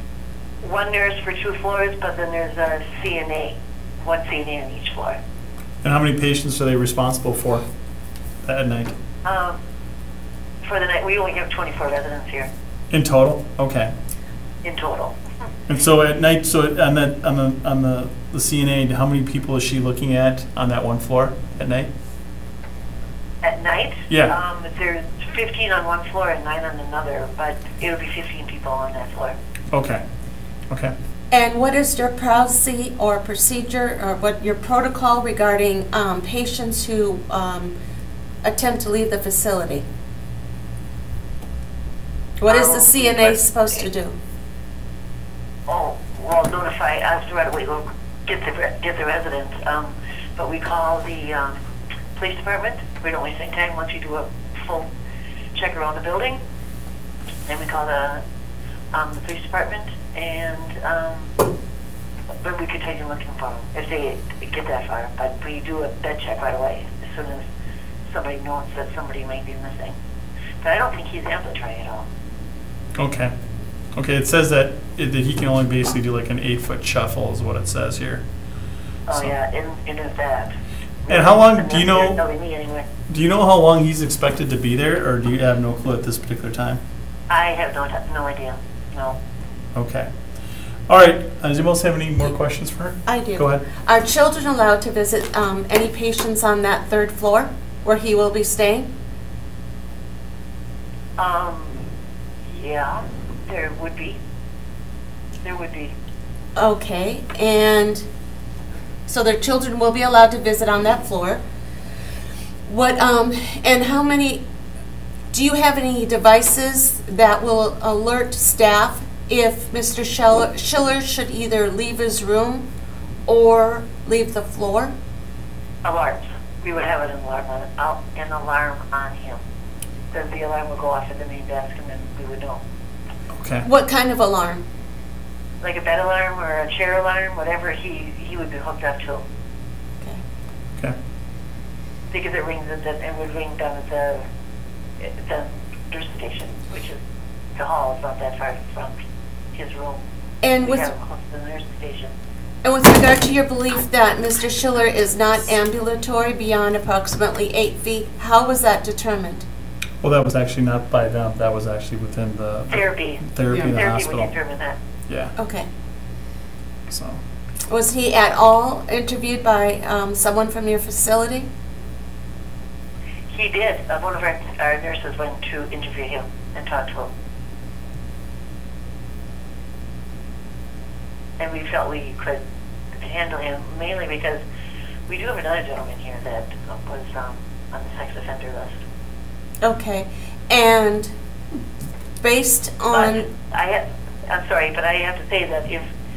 one nurse for two floors, but then there's a CNA, one CNA on each floor. And how many patients are they responsible for at night? Um, For the night, we only have 24 residents here In total? Okay. in total. And so at night, so on the, on the, on the the CNA, how many people is she looking at on that one floor at night? At night? Yeah. um, There's 15 on one floor and nine on another, but it'll be 15 people on that floor. Okay, okay. And what is your policy or procedure, or what your protocol regarding um, patients who um, attempt to leave the facility? What is the Um, CNA supposed to do? Oh, well, notify us right away, we'll get the, re- get the residents. Um, But we call the um, police department, we don't waste any time, once you do a full check around the building, then we call the, um, the police department, and, um, but we continue looking for them, if they get that far. But we do a bed check right away, as soon as somebody knows that somebody might be missing. But I don't think he's ambulatory at all. Okay. Okay, it says that, it- that he can only basically do like an eight-foot shuffle is what it says here. Oh, So- yeah, and, and it's that. And how long do you know- There's nobody anywhere. Do you know how long he's expected to be there, or do you have no clue at this particular time? I have no, t- no idea, no. Okay. All right, uh, does anyone else have any more questions for her? I do. Go ahead. Are children allowed to visit um, any patients on that third floor where he will be staying? Um, yeah, there would be, there would be, Okay, and so their children will be allowed to visit on that floor. What, um, and how many, do you have any devices that will alert staff if Mr. Schell- Schiller should either leave his room or leave the floor? alarms. We would have an alarm on, out, an alarm on him. Then the alarm would go off at the main desk and then we would know. Okay, What kind of alarm? Like a bed alarm or a chair alarm, whatever he, he would be hooked up to. Okay. okay, Because it rings at the, it would ring down at the, at the nurse station, which is, the hall is not that far from his room. And We with, have him close to the nurse station. and with regard to your belief that Mr. Schiller is not ambulatory beyond approximately eight feet, how was that determined? well, that was actually not by them, that was actually within the Therapy. therapy in Therapy the would hospital. determine that. Yeah, Okay. so, Was he at all interviewed by um, someone from your facility? He did. Uh, one of our, our nurses went to interview him and talk to him. And we felt we could handle him mainly because we do have another gentleman here that was um, on the sex offender list. Okay. And based But on, I have, I'm sorry, but I have to say that if,